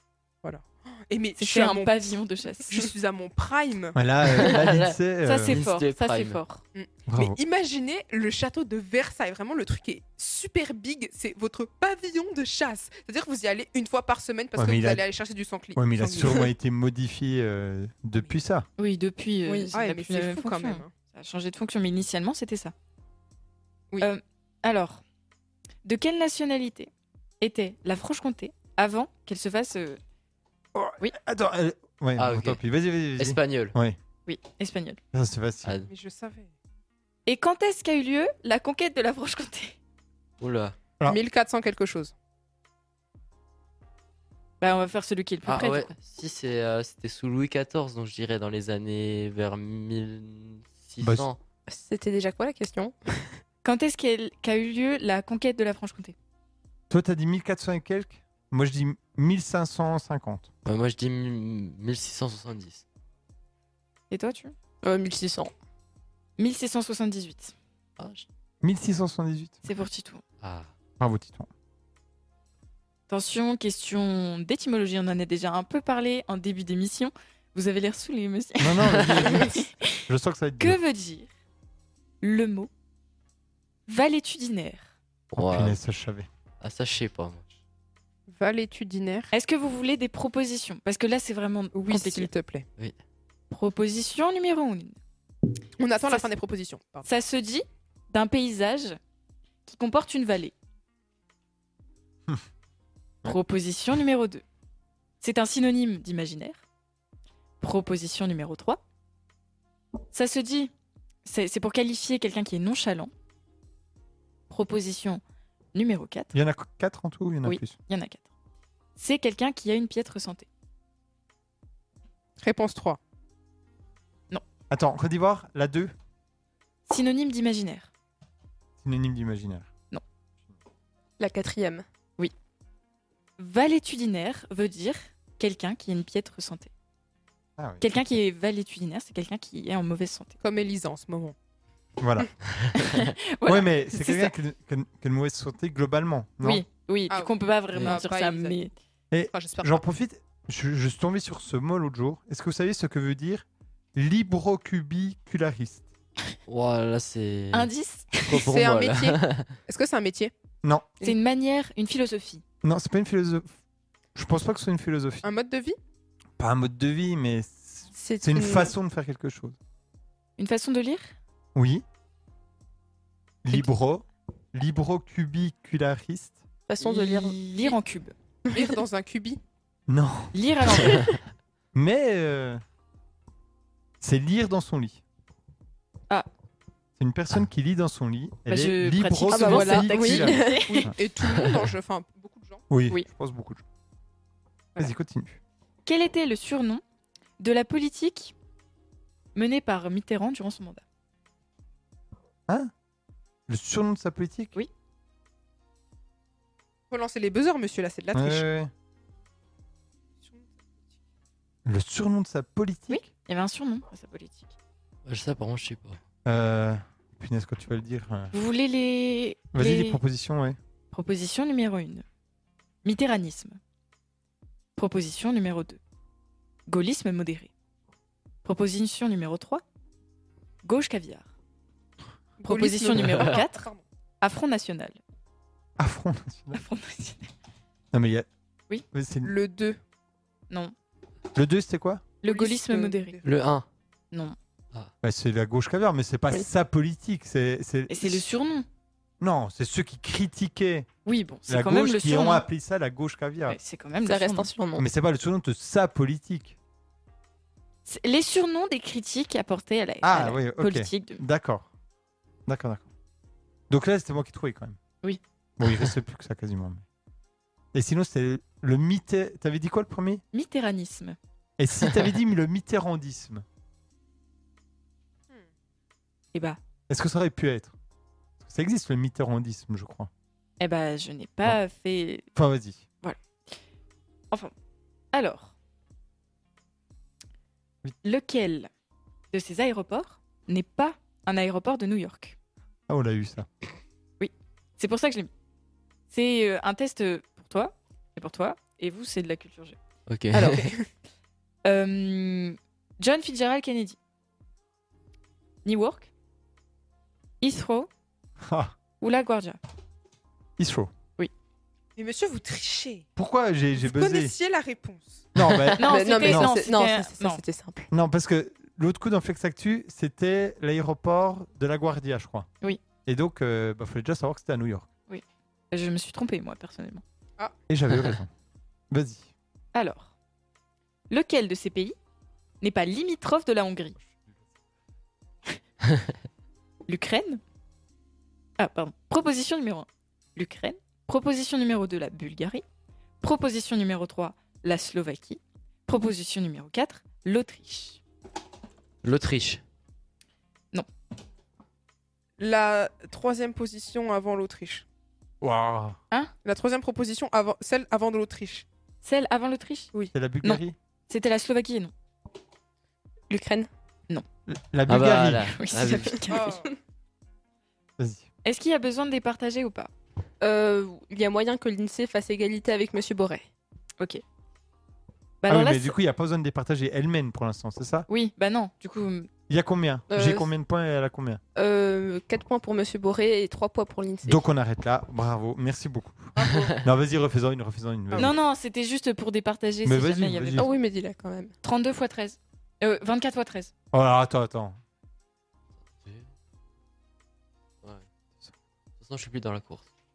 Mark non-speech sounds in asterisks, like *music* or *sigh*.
Voilà. Et mais je suis, C'était à un mon... pavillon de chasse. *laughs* je suis à mon prime. Voilà, euh, là, l'INSEE, Ça euh, c'est Miss fort, Day ça c'est Prime. fort. Mais bravo. imaginez le château de Versailles. Vraiment, le truc est super big. C'est votre pavillon de chasse. C'est-à-dire que vous y allez une fois par semaine parce Ouais, que mais vous il a- allez aller chercher du sanglier. Ouais, mais il a Sanglier. sûrement été modifié euh, depuis ça. Oui, depuis. euh, Oui. ça Ah ouais, n'a mais plus la c'est même fou quand fonction. même. hein. Ça a changé de fonction, mais initialement, c'était ça. Oui. Euh, alors, de quelle nationalité était la Franche-Comté avant qu'elle se fasse euh, Attends, euh, ouais, Ah, bon, ok. tant pis. Vas-y, vas-y, vas-y. Espagnol. Ouais, oui, espagnole ça, c'est facile. Ah, Mais je savais. Et quand est-ce qu'a eu lieu la conquête de la Franche-Comté oula. Ah. 1400 quelque chose. Bah, on va faire celui qui est le plus Ah près. du ouais, coup. si c'est, euh, c'était sous Louis XIV, donc je dirais dans les années vers 1600. Bah, c'est- C'était déjà quoi la question Quand est-ce qu'elle- qu'a eu lieu la conquête de la Franche-Comté Toi, t'as dit 1400 et quelques Moi, je dis 1550. Bah, moi je dis 1670. Et toi, tu euh, 1600. 1678. Ah, je- 1678. C'est pour Tito. ah. Bravo, Tito. Attention, question d'étymologie. On en a déjà un peu parlé en début d'émission. Vous avez l'air saoulé, monsieur. Non, non, vas-y, vas-y. je sens que ça va être dur. Que veut dire le mot valétudinaire Oh, Ouais. punaise, ça, je savais. Ah, ça je sais pas. moi. Valétudinaire. Est-ce que vous voulez des propositions Parce que là, c'est vraiment Oui, compliqué. s'il te plaît. Proposition numéro 1. On attend Ça, la fin c'est- des propositions. Pardon. Ça se dit d'un paysage qui comporte une vallée. Proposition numéro 2. C'est un synonyme d'imaginaire. Proposition numéro 3. Ça se dit, c'est c'est pour qualifier quelqu'un qui est nonchalant. Proposition numéro 4. Il y en a 4 en tout ou il y en a Oui. plus Il y en a quatre. C'est quelqu'un qui a une piètre santé. Réponse 3. Attends, Côte d'Ivoire, la 2, Synonyme d'imaginaire. synonyme d'imaginaire. La quatrième. Valétudinaire veut dire quelqu'un qui a une piètre santé. Ah oui. Quelqu'un qui est valétudinaire, c'est quelqu'un qui est en mauvaise santé. Comme Elisa en ce moment. *laughs* Voilà. Voilà, ouais, mais c'est c'est quelqu'un ça. qui qui- qui a une mauvaise santé globalement. non Oui, oui, Ah du oui. coup, on peut pas vraiment Ah, dire pas ça, Elisa. mais Enfin, j'espère J'en pas. profite, je, je suis tombé sur ce mot l'autre jour. Est-ce que vous savez ce que veut dire librocubiculariste Ouah, Oh, là, c'est. indice, trop pour C'est un moi, là. métier. *laughs* Est-ce que c'est un métier Non, c'est une manière, une philosophie. non, c'est pas une philosophie. Je pense pas que ce soit une philosophie. Un mode de vie Pas un mode de vie, mais c'est- c'est une façon de faire quelque chose. Une façon de lire Oui. Libro, librocubiculariste. façon de lire. Lire en cube. Lire dans un cubi Non, Lire à *laughs* l'envers. mais euh, c'est lire dans son lit. Ah. C'est une personne qui lit dans son lit. Elle Bah, est je pratique librocubiculariste. souvent Ah voilà, cette oui. activité. *laughs* Oui. Et tout le monde, en- je- enfin beaucoup de gens. *laughs* Oui, Oui. je pense beaucoup de gens. Voilà. Vas-y, continue. Quel était le surnom de la politique menée par Mitterrand durant son mandat Le surnom de sa politique Faut lancer les buzzers, monsieur, là, c'est de la Ouais, triche. ouais, ouais. Le surnom de sa politique Il y avait un surnom à sa politique. Je sais, par contre, je sais pas. Euh, Punaise, quand tu vas le dire. euh. Vous voulez les, Vas-y, les- des propositions, ouais. Proposition numéro 1. Mitterranisme. Proposition numéro 2. Gaullisme modéré. Proposition numéro 3. Gauche caviar. Proposition Gaullisme. numéro Ah, quatre. pardon. Affront national. *laughs* Affront national. Affront national. Non, mais il y a. Oui. Mais c'est- Le 2. Non. Le 2, c'était quoi Le gaullisme modéré. Le 1. Non. Bah, C'est la gauche caviar, mais c'est pas Oui. sa politique. C'est. Et c'est le surnom. Non, c'est ceux qui critiquaient Oui, bon, c'est la quand même gauche le qui ont surnom. appelé ça la gauche caviar. Ouais, C'est quand même Ça le reste surnom. un surnom. Mais c'est pas le surnom de sa politique. C'est Les surnoms des critiques apportés à la, Ah, à la oui, ok. politique. de- D'accord. D'accord, d'accord. Donc là, c'était moi qui trouvais quand même. Oui. Bon, il restait plus que ça quasiment. mais- Et sinon, c'était le mité. T'avais dit quoi le premier Mitterranisme. Et si t'avais dit le mitterrandisme, Eh bah, est-ce que ça aurait pu être Parce que Ça existe le mitterrandisme, je crois. eh bah je n'ai pas fait Enfin, vas-y. Alors, Oui. lequel de ces aéroports n'est pas un aéroport de New York Ah, on l'a eu ça. C'est pour ça que je l'ai mis. C'est euh, un test euh, pour toi, et pour toi, et vous, c'est de la culture G. Ok. Alors, euh, John Fitzgerald Kennedy, Newark, Heathrow Ah, ou La Guardia. Isro. Mais monsieur, vous trichez. Pourquoi j'ai j'ai Vous buzzé connaissiez la réponse. Non, bah, Non, Mais Ah, non, mais c'était- non, c'est- non, c'était- c'est- ça, non. c'était simple. non, parce que l'autre coup dans Flex Actu, c'était l'aéroport de La Guardia, je crois. Oui. Et donc, il fallait déjà savoir que c'était à New York. Je me suis trompée, moi, personnellement. Et j'avais eu raison. *laughs* Vas-y. Alors, lequel de ces pays n'est pas limitrophe de la *laughs* Hongrie L'Ukraine Ah, pardon. Proposition numéro 1, l'Ukraine. Proposition numéro 2, la Bulgarie. Proposition numéro 3, la Slovaquie. Proposition numéro 4, l'Autriche. *laughs* L'Autriche. La troisième position avant l'Autriche. Waouh. La troisième proposition avant celle avant de l'Autriche. Celle avant l'Autriche C'est la Bulgarie C'était la Slovaquie, non *laughs* L'Ukraine. La Ah Bulgarie. bah là. *laughs* Oui, Ah c'est la oui. Bulgarie. Oh. Vas-y. Est-ce qu'il y a besoin de les partager ou pas Euh, Il y a moyen que l'INSEE fasse égalité avec Monsieur Boré. Ok. Ah Bah alors oui, là, mais c'est- du coup, il n'y a pas besoin de les partager elles-mêmes pour l'instant, c'est ça oui, bah non, du coup, Il y a combien Euh, J'ai combien de points et elle a combien 4 Euh, points pour Monsieur Boré et 3 points pour l'INSEE. Donc on arrête là. Bravo, merci *laughs* beaucoup. non, vas-y, refaisons une, refaisons une. vas-y. Non, non, c'était juste pour départager Ah Mais si vas-y, jamais il y avait vas-y. Ah pas. oui, mais dis-la quand même. 32 x 13. Euh, 24 x 13. Oh, alors, attends, attends. Ouais. De toute façon, je suis plus dans la course.